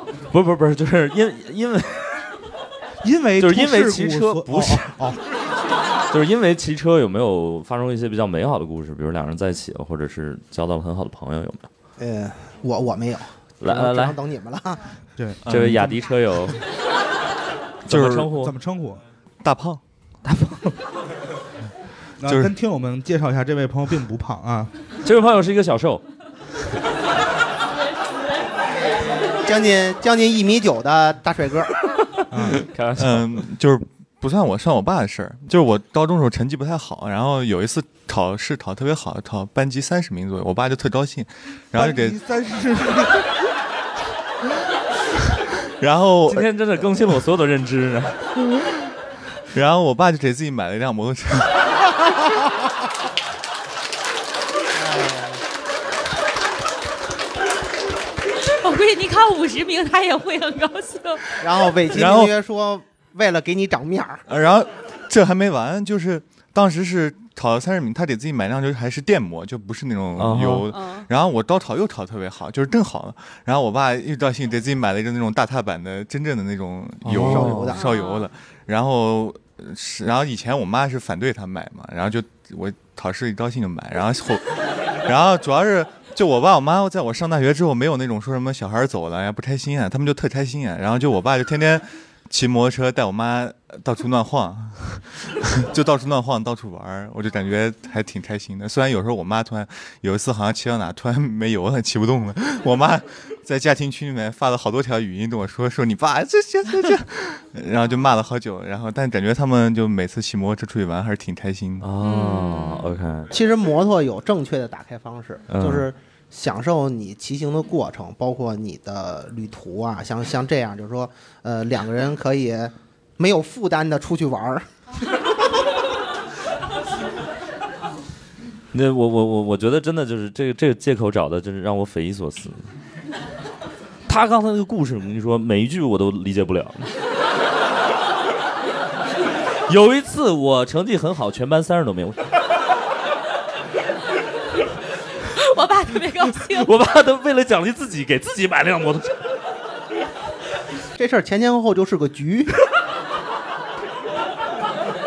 不是不是不是，就是因 因为因为就是因为出事骑故车所不是哦，哦就是因为骑车有没有发生一些比较美好的故事？比如两人在一起了，或者是交到了很好的朋友，有没有？呃，我我没有，来来只能来，等你们了啊，对，这位雅迪车 友，就怎么是称呼哦怎么称呼？大 胖， 那就是跟听友们介绍一下，这位朋友并不胖啊，这位朋友是一个小瘦， 将近将近一米九的大 帅哥，开玩笑，嗯，就是不算我上我爸的事儿，就是我高中时候成绩不太好，然后有一次考试考特别好，考班级三十名左右，我爸就特高兴，然后就给班级，三十，然后今天真的更新了我所有的认知呢。 然后我爸就给自己买了一辆摩托车， 我估计你考五十名，他也会很高兴。然后尾期然后呃名曰说，为了给你长面儿，然后这还没完，就是当时是考了三十名，他给自己买辆就是还是电摩，就不是那啊种哈油。嗯然后我高考又考得特别好，就是更好了。然后我爸又高兴，给自己买了一个那种大踏板的真正的那种油、哦烧油的烧油的。然后呃是，然后以前我妈是反对他买嘛，然后就我考试一高兴就买，然后后， 然后主要是。就我爸我妈在我上大学之后，没有那种说什么小孩走了呀不开心啊，他们就特开心啊。然后就我爸就天天骑摩托车带我妈到处乱晃， 就到处乱晃，到处玩儿，我就感觉还挺开心的。虽然有时候我妈突然有一次好像骑到哪突然没油了，骑不动了，我妈在家庭群里面发了好多条语音跟我说说你爸这这这这，然后就骂了好久。然后但感觉他们就每次骑摩托车出去玩还是挺开心的。哦，OK，嗯其实摩托有正确的打开方式，嗯就是享受你骑行的过程，包括你的旅途啊，像像这样，就是说，呃，两个人可以没有负担的出去玩儿。那我我我我觉得真的就是这个这个借口找的，真是让我匪夷所思。 他刚才那个故事，我跟你说，每一句我都理解不了。 有一次我成绩很好，全班三十多名， 我我爸特别高兴。我爸都为了奖励自己，给自己买了辆摩托车。这事儿前前后后就是个局，